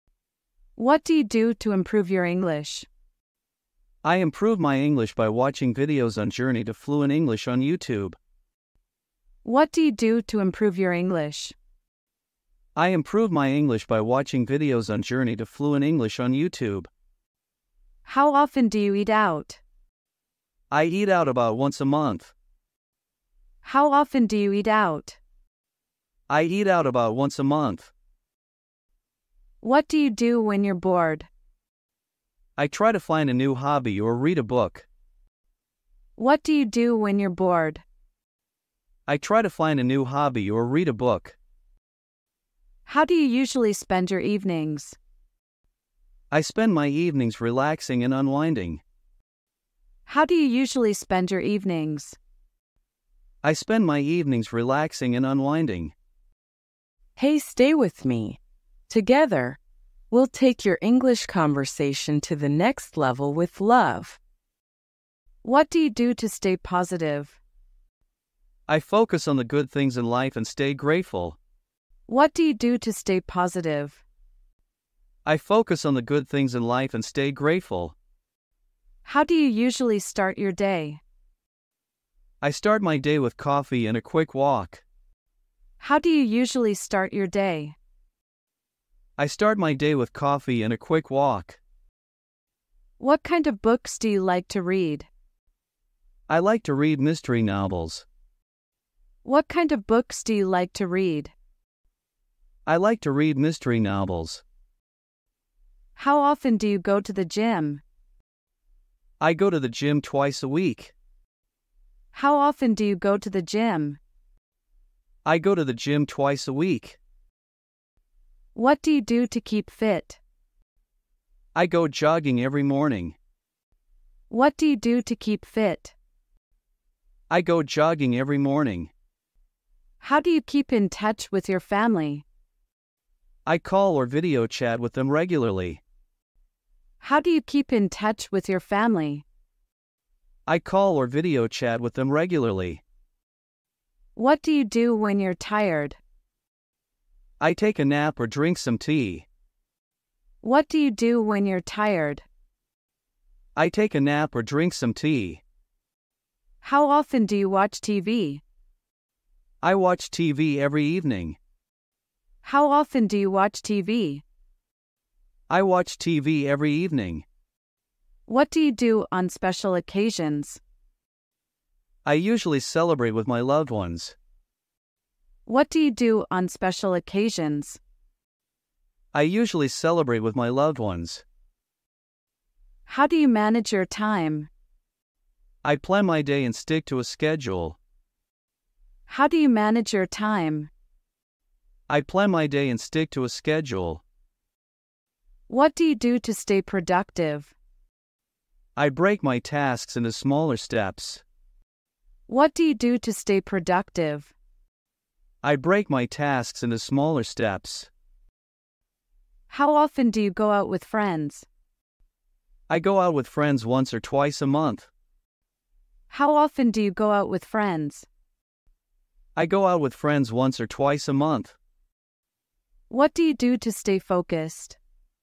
What do you do to improve your English? I improve my English by watching videos on Journey to Fluent English on YouTube. What do you do to improve your English? I improve my English by watching videos on Journey to Fluent English on YouTube. How often do you eat out? I eat out about once a month. How often do you eat out? I eat out about once a month. What do you do when you're bored? I try to find a new hobby or read a book. What do you do when you're bored? I try to find a new hobby or read a book. How do you usually spend your evenings? I spend my evenings relaxing and unwinding. How do you usually spend your evenings? I spend my evenings relaxing and unwinding. Hey, stay with me. Together, we'll take your English conversation to the next level with love. What do you do to stay positive? I focus on the good things in life and stay grateful. What do you do to stay positive? I focus on the good things in life and stay grateful. How do you usually start your day? I start my day with coffee and a quick walk. How do you usually start your day? I start my day with coffee and a quick walk. What kind of books do you like to read? I like to read mystery novels. What kind of books do you like to read? I like to read mystery novels. How often do you go to the gym? I go to the gym twice a week. How often do you go to the gym? I go to the gym twice a week. What do you do to keep fit? I go jogging every morning. What do you do to keep fit? I go jogging every morning. How do you keep in touch with your family? I call or video chat with them regularly. How do you keep in touch with your family? I call or video chat with them regularly. What do you do when you're tired? I take a nap or drink some tea. What do you do when you're tired? I take a nap or drink some tea. How often do you watch TV? I watch TV every evening. How often do you watch TV? I watch TV every evening. What do you do on special occasions? I usually celebrate with my loved ones. What do you do on special occasions? I usually celebrate with my loved ones. How do you manage your time? I plan my day and stick to a schedule. How do you manage your time? I plan my day and stick to a schedule. What do you do to stay productive? I break my tasks into smaller steps. What do you do to stay productive? I break my tasks into smaller steps. How often do you go out with friends? I go out with friends once or twice a month. How often do you go out with friends? I go out with friends once or twice a month. What do you do to stay focused?